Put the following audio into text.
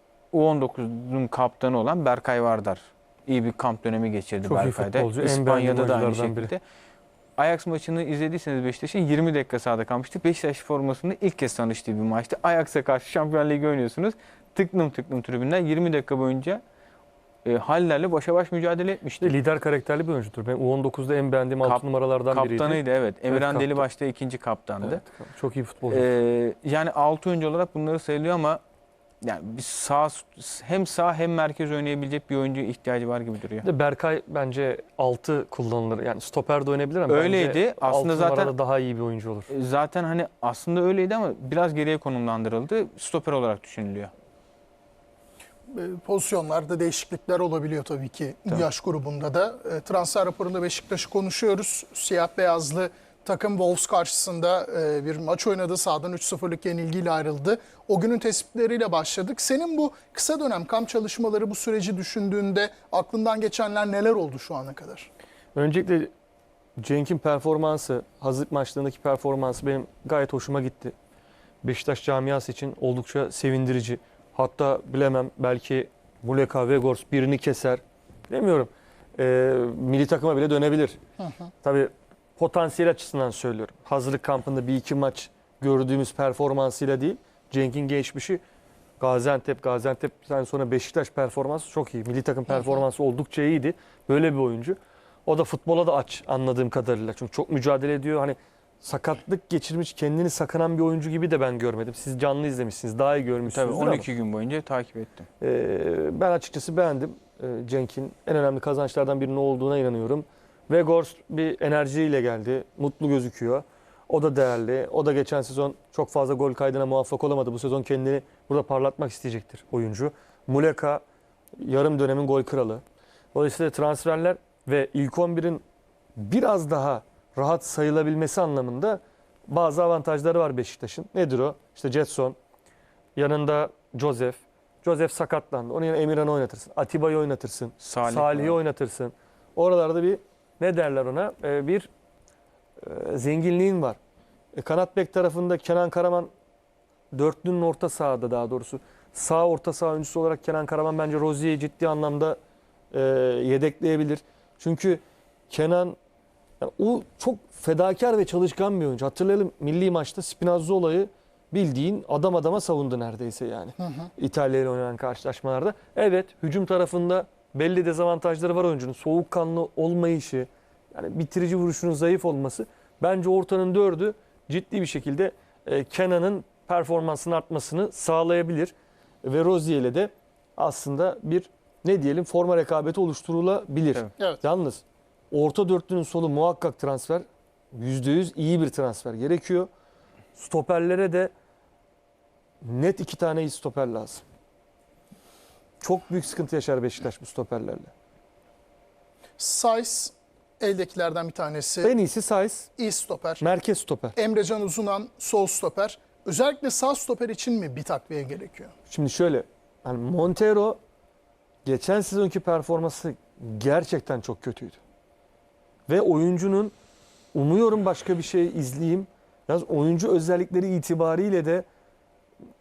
U19'un kaptanı olan Berkay Vardar. İyi bir kamp dönemi geçirdi Çok iyi Berkay'da. en İspanya'da da aynı şekilde. oyunculardan Ajax maçını izlediyseniz Beşiktaş'ın 20 dakika sahada kalmıştı. Beşiktaş formasında ilk kez tanıştığı bir maçtı. Ajax'a karşı Şampiyon Ligi oynuyorsunuz. Tıklım tıklım tribünden 20 dakika boyunca e, Haller'le başa baş mücadele etmişti. Lider karakterli bir oyuncudur. Ben U19'da en beğendiğim Kap- 6 numaralardan biriydi. Kaptanıydı evet. Emirhan kaptan. Delibaş da ikinci kaptandı. Evet, çok iyi futbolcu. Ee, yani 6 oyuncu olarak bunları sayılıyor ama yani bir sağ hem sağ hem merkez oynayabilecek bir oyuncu ihtiyacı var gibi duruyor. De Berkay bence 6 kullanılır. Yani stoper de oynayabilir ama Öyleydi. bence Aslında altı zaten- daha iyi bir oyuncu olur. E, Zaten hani aslında öyleydi ama biraz geriye konumlandırıldı. Stoper olarak düşünülüyor. E, pozisyonlarda değişiklikler olabiliyor tabii ki Tabii. yaş grubunda da. E, transfer raporunda Beşiktaş'ı konuşuyoruz. Siyah beyazlı takım Wolves karşısında e, bir maç oynadı. Sağdan 3-0'lık yenilgiyle ayrıldı. O günün tespitleriyle başladık. Senin bu kısa dönem kamp çalışmaları bu süreci düşündüğünde aklından geçenler neler oldu şu ana kadar? Öncelikle Cenk'in performansı, hazırlık maçlarındaki performansı benim gayet hoşuma gitti. Beşiktaş camiası için oldukça sevindirici. Hatta bilemem belki Muleka, Vegors birini keser. Bilemiyorum. Ee, milli takıma bile dönebilir. Tabii potansiyel açısından söylüyorum. Hazırlık kampında bir iki maç gördüğümüz performansıyla değil, Cenk'in geçmişi Gaziantep, Gaziantep'ten sonra Beşiktaş performansı çok iyi. Milli takım performansı oldukça iyiydi. Böyle bir oyuncu. O da futbola da aç anladığım kadarıyla. Çünkü çok mücadele ediyor. Hani sakatlık geçirmiş, kendini sakınan bir oyuncu gibi de ben görmedim. Siz canlı izlemişsiniz. Daha iyi Tabii görmüşsünüzdür ama. 12 gün boyunca takip ettim. Ee, ben açıkçası beğendim. Ee, Cenk'in en önemli kazançlardan birinin olduğuna inanıyorum. Vegors bir enerjiyle geldi. Mutlu gözüküyor. O da değerli. O da geçen sezon çok fazla gol kaydına muvaffak olamadı. Bu sezon kendini burada parlatmak isteyecektir oyuncu. Muleka yarım dönemin gol kralı. Dolayısıyla transferler ve ilk 11'in biraz daha rahat sayılabilmesi anlamında bazı avantajları var Beşiktaş'ın. Nedir o? İşte Jetson, yanında Joseph. Joseph sakatlandı. Onun yerine Emirhan'ı oynatırsın. Atiba'yı oynatırsın. Salih Salih'i oynatırsın. Oralarda bir ne derler ona? Ee, bir e, zenginliğin var. E, kanat bek tarafında Kenan Karaman dörtlünün orta sahada daha doğrusu sağ orta saha oyuncusu olarak Kenan Karaman bence Rozier'i ciddi anlamda e, yedekleyebilir. Çünkü Kenan yani o çok fedakar ve çalışkan bir oyuncu. Hatırlayalım milli maçta Spinazzola'yı bildiğin adam adama savundu neredeyse yani. İtalya ile oynanan karşılaşmalarda. Evet hücum tarafında belli dezavantajları var oyuncunun. Soğukkanlı olmayışı, yani bitirici vuruşunun zayıf olması. Bence ortanın dördü ciddi bir şekilde e, Kenan'ın performansının artmasını sağlayabilir. Ve Rozier ile de aslında bir ne diyelim forma rekabeti oluşturulabilir. Evet. Evet. Yalnız orta dörtlünün solu muhakkak transfer. %100 iyi bir transfer gerekiyor. Stoperlere de net iki tane iyi stoper lazım. Çok büyük sıkıntı yaşar Beşiktaş bu stoperlerle. Saiz eldekilerden bir tanesi. En iyisi Saiz, İyi stoper. merkez stoper. Emrecan Uzunan sol stoper. Özellikle sağ stoper için mi bir takviye gerekiyor? Şimdi şöyle, yani Montero geçen sezonki performansı gerçekten çok kötüydü. Ve oyuncunun umuyorum başka bir şey izleyeyim. Yalnız oyuncu özellikleri itibariyle de